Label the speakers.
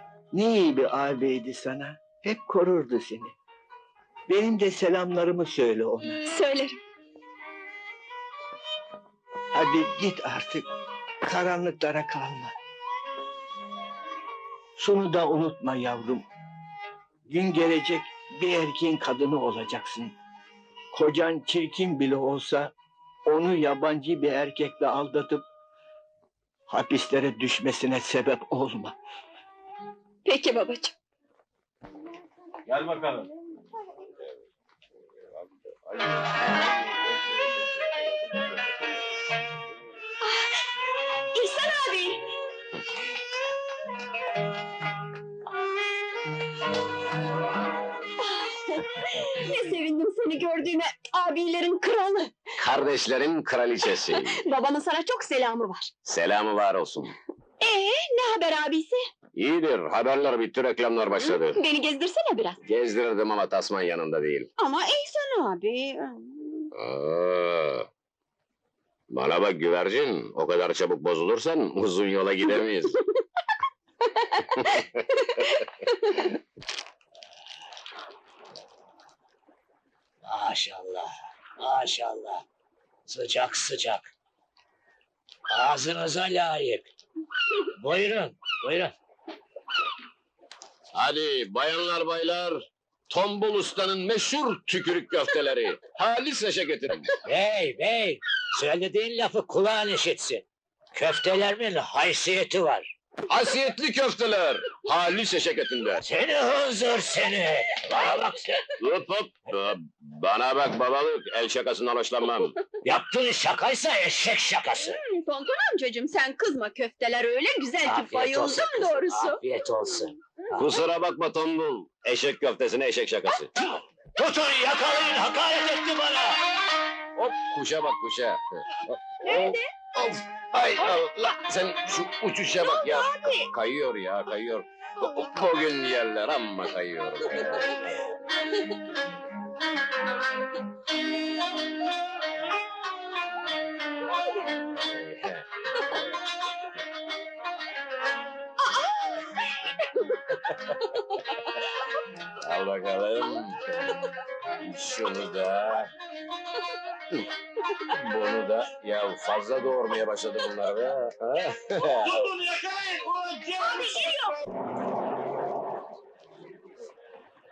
Speaker 1: Ne iyi bir ağabeydi sana. Hep korurdu seni. Benim de selamlarımı söyle ona.
Speaker 2: Söylerim.
Speaker 1: Hadi git artık. Karanlıklara kalma. Şunu da unutma yavrum. Gün gelecek bir erkeğin kadını olacaksın. Kocan çirkin bile olsa onu yabancı bir erkekle aldatıp hapislere düşmesine sebep olma.
Speaker 2: Peki babacığım.
Speaker 3: Gel bakalım.
Speaker 2: İhsan abi! ne sevindim seni gördüğüme abilerin kralı.
Speaker 3: Kardeşlerin kraliçesi.
Speaker 2: Babanın sana çok selamı var.
Speaker 3: Selamı var olsun.
Speaker 2: Ee, ne haber abisi?
Speaker 3: İyidir. Haberler bitti, reklamlar başladı.
Speaker 2: Beni gezdirsene biraz.
Speaker 3: Gezdirirdim ama tasman yanında değil.
Speaker 2: Ama İhsan abi.
Speaker 3: Aa. Bana bak güvercin, o kadar çabuk bozulursan uzun yola gidemeyiz.
Speaker 4: Maşallah, maşallah. Sıcak sıcak. Ağzınıza layık. Buyurun, buyurun.
Speaker 3: Hadi bayanlar baylar, Tombul Usta'nın meşhur tükürük köfteleri. Halis leşe getirin.
Speaker 4: Bey, bey, söylediğin lafı kulağın işitsin. Köftelerimin haysiyeti var.
Speaker 3: Hasiyetli köfteler, halis eşek etinden.
Speaker 4: Seni hınzır seni. Bana bak sen.
Speaker 3: Hop hop. Ba- Bana bak babalık, el şakasından hoşlanmam.
Speaker 4: Yaptığın şakaysa eşek şakası.
Speaker 2: Tonton amcacığım sen kızma köfteler öyle güzel ki
Speaker 4: Afiyet olsun
Speaker 2: bayıldım
Speaker 4: kızım,
Speaker 2: doğrusu.
Speaker 4: Afiyet olsun.
Speaker 3: Kusura bakma tombul, eşek köftesine eşek şakası.
Speaker 4: Tutun yakalayın hakaret etti bana.
Speaker 3: Hop kuşa bak kuşa.
Speaker 2: Nerede?
Speaker 3: Of! Ay Allah! Sen şu uçuşa bak ya. Kayıyor ya, kayıyor. Bugün yerler amma kayıyor. Al bakalım. Şunu da. Bunu da. Ya fazla doğurmaya başladı bunlar be. Ha?
Speaker 5: Tutun yakalayın. Ulan